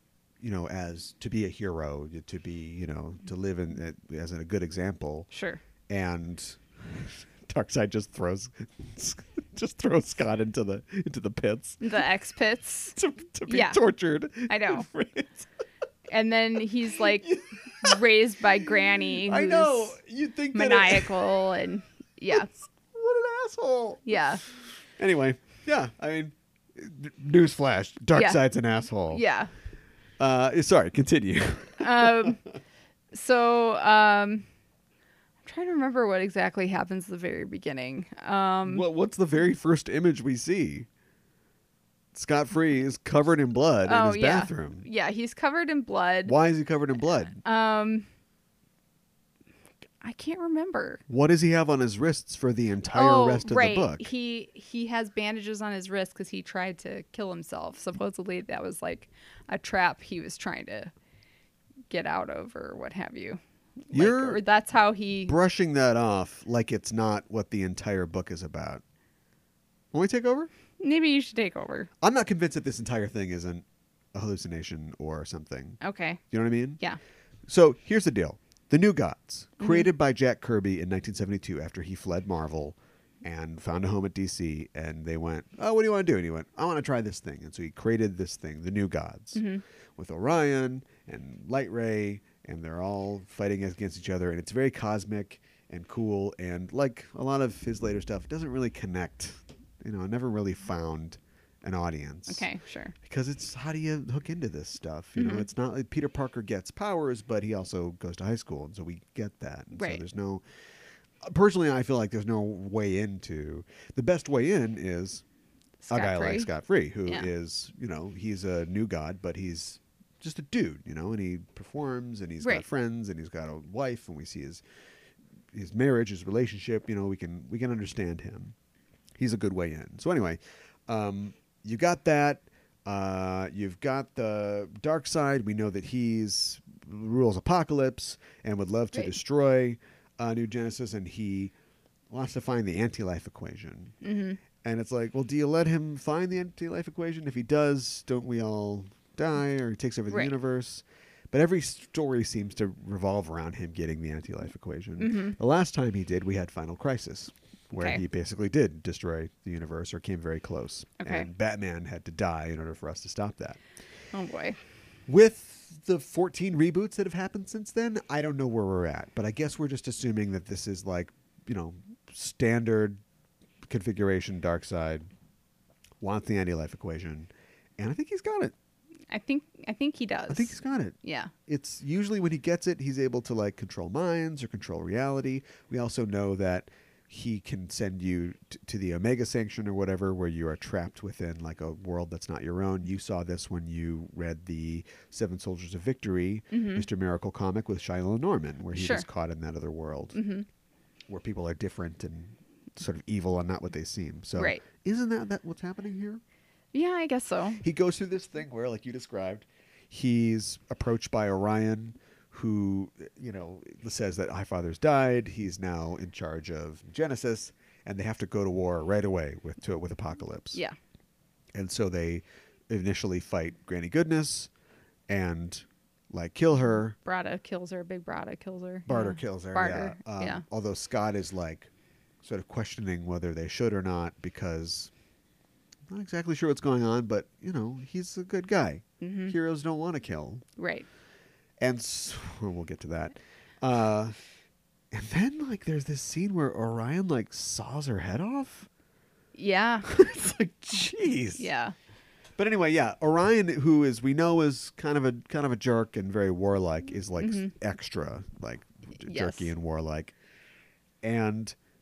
you know as to be a hero to be you know to live in as a good example Sure. and darkseid just throws just throws scott into the into the pits The X pits. to, to be Yeah. tortured I know. It's- And then he's like raised by Granny who's i know you think that it- maniacal and yeah. what an asshole Yeah. Anyway, yeah, I mean, newsflash: Dark Yeah. Side's an asshole. Yeah. Uh, sorry, continue. um, so um, I'm trying to remember what exactly happens at the very beginning. Um, what, what's the very first image we see? Scott Free is covered in blood oh in his yeah, Uh, bathroom. yeah, he's covered in blood. Why is he covered in blood? Um, I can't remember. What does he have on his wrists for the entire oh, rest of right. the book? He he has bandages on his wrist because he tried to kill himself. Supposedly that was like a trap he was trying to get out of or what have you. Like, You're or that's how he brushing that off like it's not what the entire book is about. Want we take over? maybe you should take over. I'm not convinced that this entire thing isn't a hallucination or something. Okay. You know what I mean? Yeah. So here's the deal: The New Gods, created by Jack Kirby in 1972, after he fled Marvel and found a home at DC, and they went, "Oh, what do you want to do?" And he went, "I want to try this thing." And so he created this thing, The New Gods, with Orion and Light Ray, and they're all fighting against each other, and it's very cosmic and cool. And like a lot of his later stuff, it doesn't really connect. You know, it never really found an audience Okay. Sure. because it's how do you hook into this stuff? You Mm-hmm. know, it's not like Peter Parker gets powers, but he also goes to high school, and so we get that. And So Right. there's no. Personally, I feel like there's no way into the best way in is Scott a guy Free. like Scott Free, who is Yeah. you know he's a new god, but he's just a dude, you know, and he performs, and he's got Right. friends, and he's got a wife, and we see his his marriage, his relationship. You know, we can we can understand him. He's a good way in. So anyway, um, you got that. Uh, you've got the dark side. We know that he's rules apocalypse and would love to Right. destroy uh, New Genesis, and he wants to find the anti-life equation. Mm-hmm. And it's like, well, do you let him find the anti-life equation? If he does, don't we all die? Or he takes over the Right. universe? But every story seems to revolve around him getting the anti-life equation. Mhm. The last time he did, we had Final Crisis, where Okay. he basically did destroy the universe or came very close. Okay. And Batman had to die in order for us to stop that. Oh boy. With the 14 reboots that have happened since then, I don't know where we're at, but I guess we're just assuming that this is like, you know, standard configuration dark side wants the anti-life equation, and I think he's got it. I think I think he does. I think he's got it. yeah. It's usually when he gets it, he's able to like control minds or control reality. We also know that he can send you t- to the Omega Sanction or whatever, where you are trapped within like a world that's not your own. You saw this when you read the Seven Soldiers of Victory, Mhm. Mr. Miracle comic with Shiloh Norman, where he Sure. was caught in that other world hmm where people are different and sort of evil and not what they seem. So, Right. isn't that, that what's happening here? Yeah, I guess so. he goes through this thing where like you described he's approached by orion who you know says that high father's died he's now in charge of genesis and they have to go to war right away with to with apocalypse Yeah. and so they initially fight granny goodness and like kill her Brada kills her. Big Brada kills her. barter yeah. kills her Barter, yeah, um, yeah. although scott is like sort of questioning whether they should or not because not exactly sure what's going on but you know he's a good guy hmm heroes don't want to kill Right. and so, we'll get to that uh And then like there's this scene where Orion like saws her head off. Yeah. it's like jeez. Yeah. But anyway, yeah, Orion, who is we know is kind of a kind of a jerk and very warlike, is like s- Mhm. extra like j- Yes. jerky and warlike, and